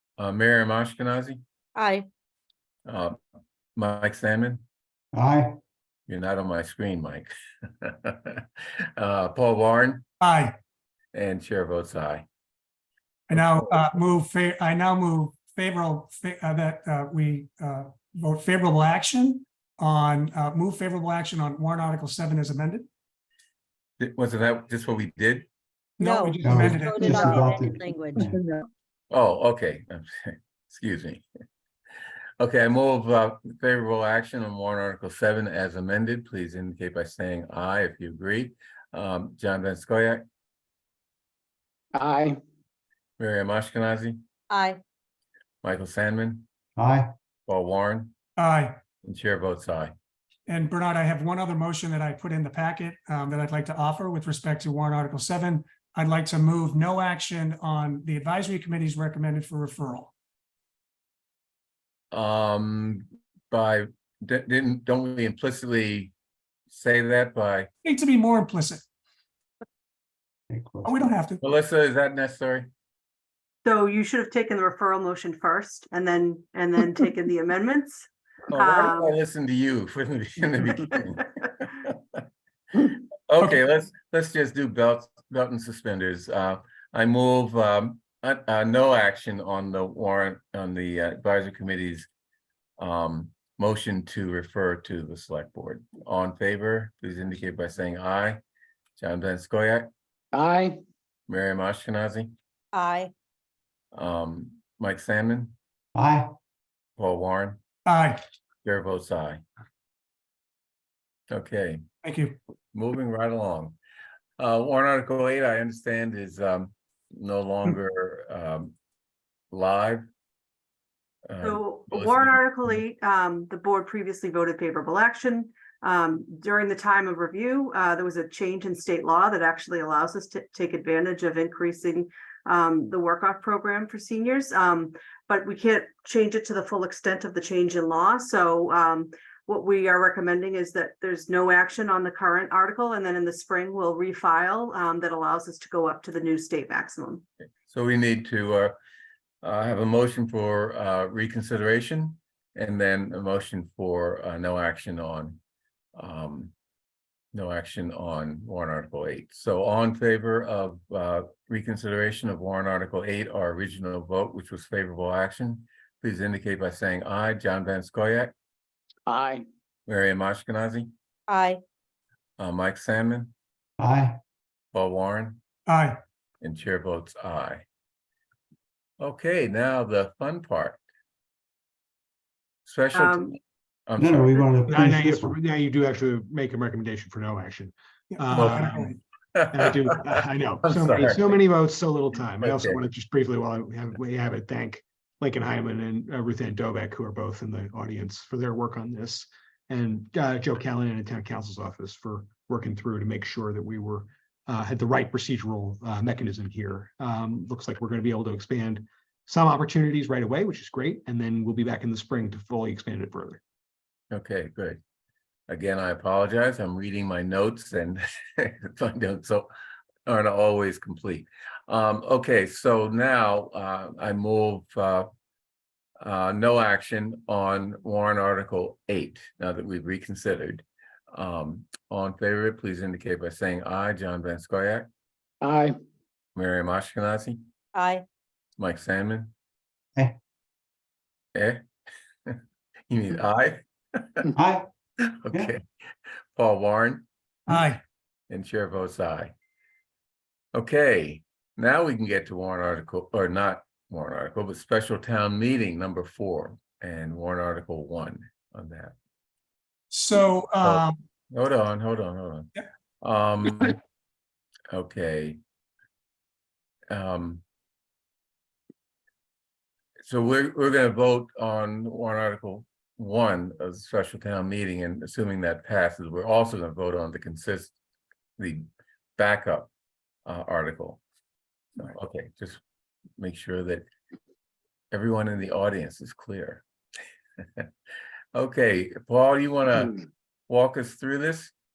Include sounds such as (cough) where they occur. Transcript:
Uh, Miriam Ashkenazi, (clears throat) Aye. uh, Mike Salmon, Aye. you're not on my screen, Mike. (laughs) Uh, Paul Warren Aye. and Chair votes aye. I now uh, move, fa- I now move favorable, fa- uh, that uh, we uh, vote favorable action on, uh, move favorable action on warrant article seven as amended. Th- Wasn't that just what we did? No, we No. just amended it. Voted on the amended language. Oh, okay. (laughs) Excuse me. Okay, I move uh, favorable action on warrant article seven as amended. Please indicate by saying aye if you agree. Um, John Van Scoyac, Aye, Miriam Ashkenazi, Aye. Michael Sandman, Aye, Paul Warren, Aye. and Chair votes aye. And Bernard, I have one other motion that I put in the packet um, that I'd like to offer with respect to warrant article seven. I'd like to move no action on the advisory committee's recommended for referral. Um, by, di- didn't, don't we implicitly say that by, Need to be more implicit. Take close. Oh, we don't have to. Melissa, is that necessary? So you should have taken the referral motion first and then, and then taken the amendments. Oh, why did Um, I listen to you (laughs) from the in the beginning? Okay, let's, let's just do belts, belt and suspenders. Uh, I move, um, uh, uh, no action on the warrant, on the uh, advisory committee's um, motion to refer to the select board. All in favor, please indicate by saying aye. John Van Scoyac, aye, Miriam Ashkenazi. Aye. Um, Mike Sandman, Aye, Paul Warren, Aye. Chair votes aye. Okay, Thank you. moving right along. Uh, warrant article eight, I understand is, um, no longer, um, live. Um, So Melissa, warrant you- article eight, um, the board previously voted favorable action. Um, during the time of review, uh, there was a change in state law that actually allows us to take advantage of increasing um, the work off program for seniors. Um, but we can't change it to the full extent of the change in law. So um, what we are recommending is that there's no action on the current article and then in the spring we'll refile um, that allows us to go up to the new state maximum. so we need to, uh, uh, have a motion for, uh, reconsideration and then a motion for, uh, no action on, um, no action on warrant article eight. So all in favor of uh, reconsideration of warrant article eight, our original vote, which was favorable action, please indicate by saying aye. John Van Scoyac, aye, Miriam Ashkenazi, Aye. uh, Mike Sandman, aye, Paul Warren, Aye. and chair votes aye. Okay, now the fun part. Special. Um, I'm no, no, sorry. we want to. Now, now, yes, now you do actually make a recommendation for no action. Yeah. (laughs) I do, (laughs) I know, I'm so many, sorry. so many votes, so little time. I also Okay. want to just briefly, while we have, we have it, thank Lincoln Hyman and uh, Ruth Ann Dovek, who are both in the audience for their work on this. And uh, Joe Callahan in Town Council's office for working through to make sure that we were, uh, had the right procedural uh, mechanism here. Um, Looks like we're going to be able to expand some opportunities right away, which is great, and then we'll be back in the spring to fully expand it further. Okay, good. Again, I apologize. I'm reading my notes and (laughs) my notes so aren't always complete. Um, okay, so now uh I move uh. Uh, no action on warrant article eight, now that we've reconsidered. Um, all in favor, please indicate by saying aye. John Van Scoyac, aye, Miriam Ashkenazi, Aye. Mike Sandman. Eh. Eh? (laughs) You need aye? Aye, Okay. Paul Warren? Aye. And chair votes aye. Okay, now we can get to warrant article, or not warrant article, but special town meeting number four and warrant article one on that. So um, Hold on, hold on, hold on. Um, okay. Um. So we're, we're gonna vote on warrant article one of the special town meeting and assuming that passes, we're also gonna vote on the consist, the backup uh, article. So, Okay, just make sure that everyone in the audience is clear. (laughs) Okay, Paul, you wanna Hmm. walk us through this?